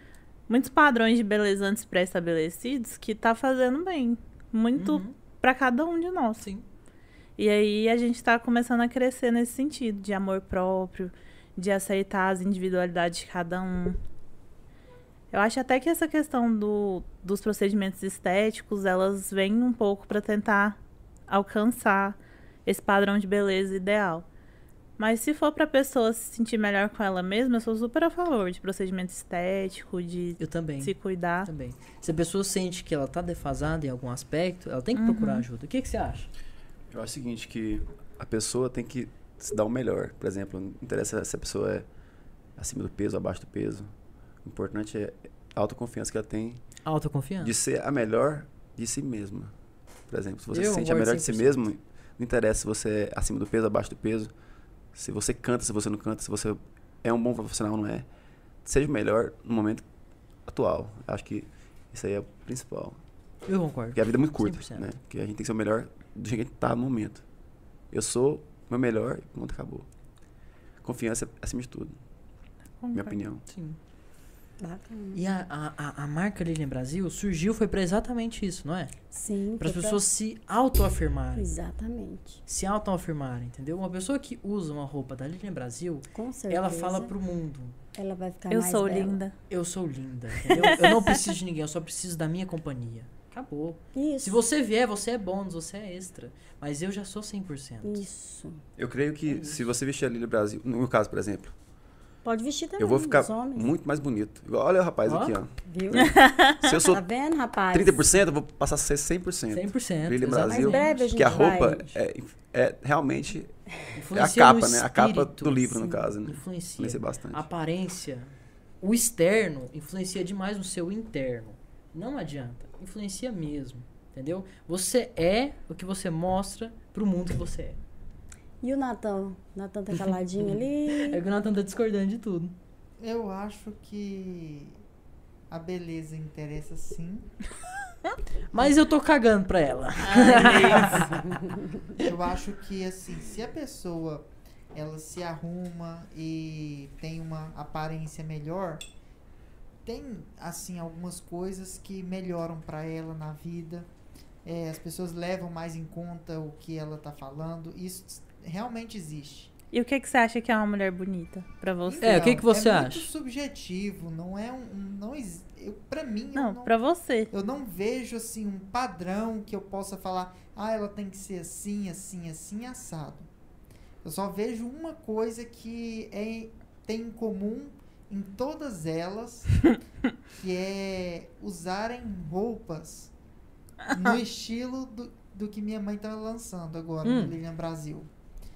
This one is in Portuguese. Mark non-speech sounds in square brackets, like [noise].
muitos padrões de beleza antes pré-estabelecidos que tá fazendo bem. Muito Uhum, pra cada um de nós. Sim. E aí a gente tá começando a crescer nesse sentido, de amor próprio, de aceitar as individualidades de cada um. Eu acho até que essa questão do, dos procedimentos estéticos, elas vêm um pouco pra tentar alcançar esse padrão de beleza ideal. Mas se for pra pessoa se sentir melhor com ela mesma, eu sou super a favor de procedimento estético, de Eu também. se tá. cuidar. Também. Se a pessoa sente que ela tá defasada em algum aspecto, ela tem que Uhum. procurar ajuda. O que, que você acha? Eu acho o seguinte, que a pessoa tem que se dar o melhor. Por exemplo, não interessa se a pessoa é acima do peso, abaixo do peso. O importante é a autoconfiança que ela tem Autoconfiança? de ser a melhor de si mesma. Por exemplo, se você Eu se sente a concordo melhor de si 100%. mesmo, não interessa se você é acima do peso, abaixo do peso, se você canta, se você não canta, se você é um bom profissional ou não é. Seja o melhor no momento atual. Acho que isso aí é o principal. Eu concordo. Porque a vida é muito curta, 100%. né? Porque a gente tem que ser o melhor do jeito que a gente tá no momento. Eu sou o meu melhor e pronto, acabou. Confiança é acima de tudo, minha opinião. Sim. Bacana. E a, a, a- a marca Lilian Brasil surgiu foi pra exatamente isso, não é? Sim. Para as que pra- pessoas se autoafirmarem. Exatamente. Se autoafirmarem, entendeu? Uma pessoa que usa uma roupa da Lilian Brasil, Com certeza. ela fala pro mundo: Ela vai ficar Eu mais sou bela. linda. eu sou linda, entendeu? eu não preciso de ninguém, eu só preciso da minha companhia. Acabou. Isso. Se você vier, você é bônus, você é extra. Mas eu já sou 100%. Isso. Eu creio que se você vestir a Lili Brasil, no meu caso, por exemplo, Pode vestir também. eu vou ficar Tá os homens. muito mais bonito. Igual- Olha o rapaz Ó. aqui, [laughs] ó. Viu? Se eu sou Tá vendo, rapaz? 30%, eu vou passar a ser 100%. 100%. Lilian exatamente. Brasil, Mas breve a gente Porque a roupa vai. é, é realmente é a Influencia no capa, né? A capa espírito. do livro, no caso, né? Influencia. Influencia bastante. A aparência, o externo influencia demais no seu interno. Não adianta, influencia mesmo, entendeu? Você é o que você mostra pro mundo que você é. E o Natan? O Natan tá caladinho ali. É que o Nathan tá discordando de tudo. Eu acho que a beleza interessa sim. Mas eu tô cagando pra ela. Eu acho que assim, se a pessoa ela se arruma e tem uma aparência melhor, tem assim algumas coisas que melhoram pra ela na vida. É, as pessoas levam mais em conta o que ela tá falando. Isso realmente existe. E o que, que você acha que é uma mulher bonita pra você? É, o que que você é acha? Muito subjetivo, não é um, um- não ex- eu para mim eu Não, não- pra você. eu não vejo assim um padrão que eu possa falar, ah, ela tem que ser assim, assim, assim, assado. Eu só vejo uma coisa que é, tem em comum em todas elas, que é usarem roupas no estilo do, do que minha mãe tá lançando agora Hum. no Lilian Brasil.